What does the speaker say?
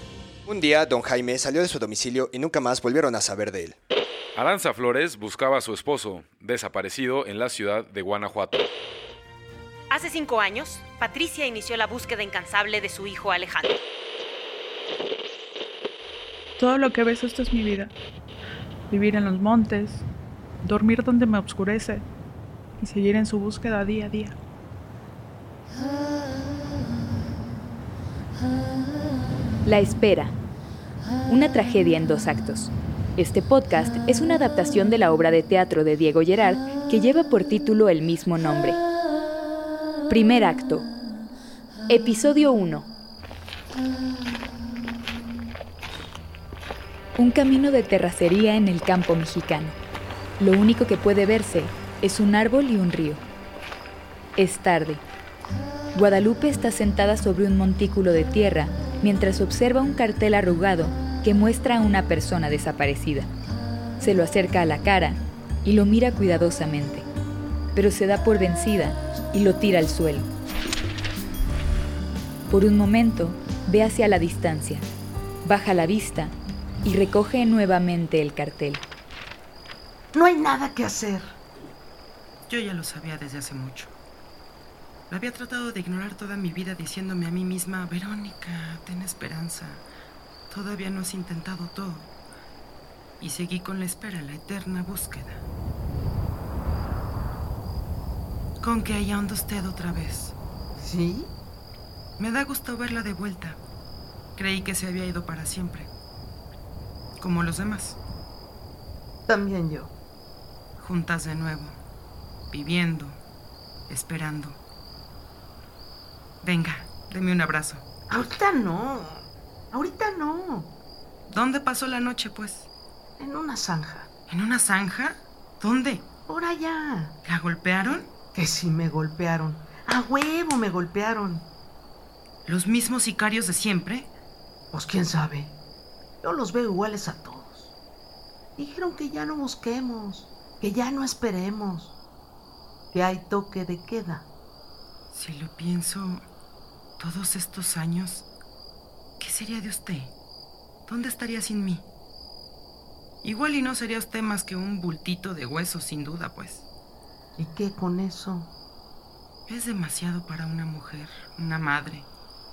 Un día, don Jaime salió de su domicilio y nunca más volvieron a saber de él. Aranza Flores buscaba a su esposo, desaparecido en la ciudad de Guanajuato. Hace cinco años, Patricia inició la búsqueda incansable de su hijo Alejandro. Todo lo que ves, esto es mi vida. Vivir en los montes, dormir donde me obscurece y seguir en su búsqueda día a día. La espera. Una tragedia en dos actos. Este podcast es una adaptación de la obra de teatro de Diego Gerard que lleva por título el mismo nombre. Primer acto. Episodio 1. Un camino de terracería en el campo mexicano. Lo único que puede verse es un árbol y un río. Es tarde. Guadalupe está sentada sobre un montículo de tierra mientras observa un cartel arrugado que muestra a una persona desaparecida. Se lo acerca a la cara y lo mira cuidadosamente, pero se da por vencida y lo tira al suelo. Por un momento ve hacia la distancia, baja la vista y recoge nuevamente el cartel. No hay nada que hacer. Yo ya lo sabía desde hace mucho. Lo había tratado de ignorar toda mi vida diciéndome a mí misma, Verónica, ten esperanza. Todavía no has intentado todo. Y seguí con la espera, la eterna búsqueda. Con que allá anda usted otra vez. ¿Sí? Me da gusto verla de vuelta. Creí que se había ido para siempre. Como los demás. También yo. Juntas de nuevo. Viviendo. Esperando. Venga, deme un abrazo. Ahorita no. Ahorita no. ¿Dónde pasó la noche, pues? En una zanja. ¿En una zanja? ¿Dónde? Por allá. ¿La golpearon? Que sí me golpearon. A huevo me golpearon. ¿Los mismos sicarios de siempre? Pues quién sabe. Yo los veo iguales a todos. Dijeron que ya no busquemos, que ya no esperemos, que hay toque de queda. Si lo pienso, todos estos años, ¿qué sería de usted? ¿Dónde estaría sin mí? Igual y no sería usted más que un bultito de hueso, sin duda, pues. ¿Y qué con eso? Es demasiado para una mujer, una madre,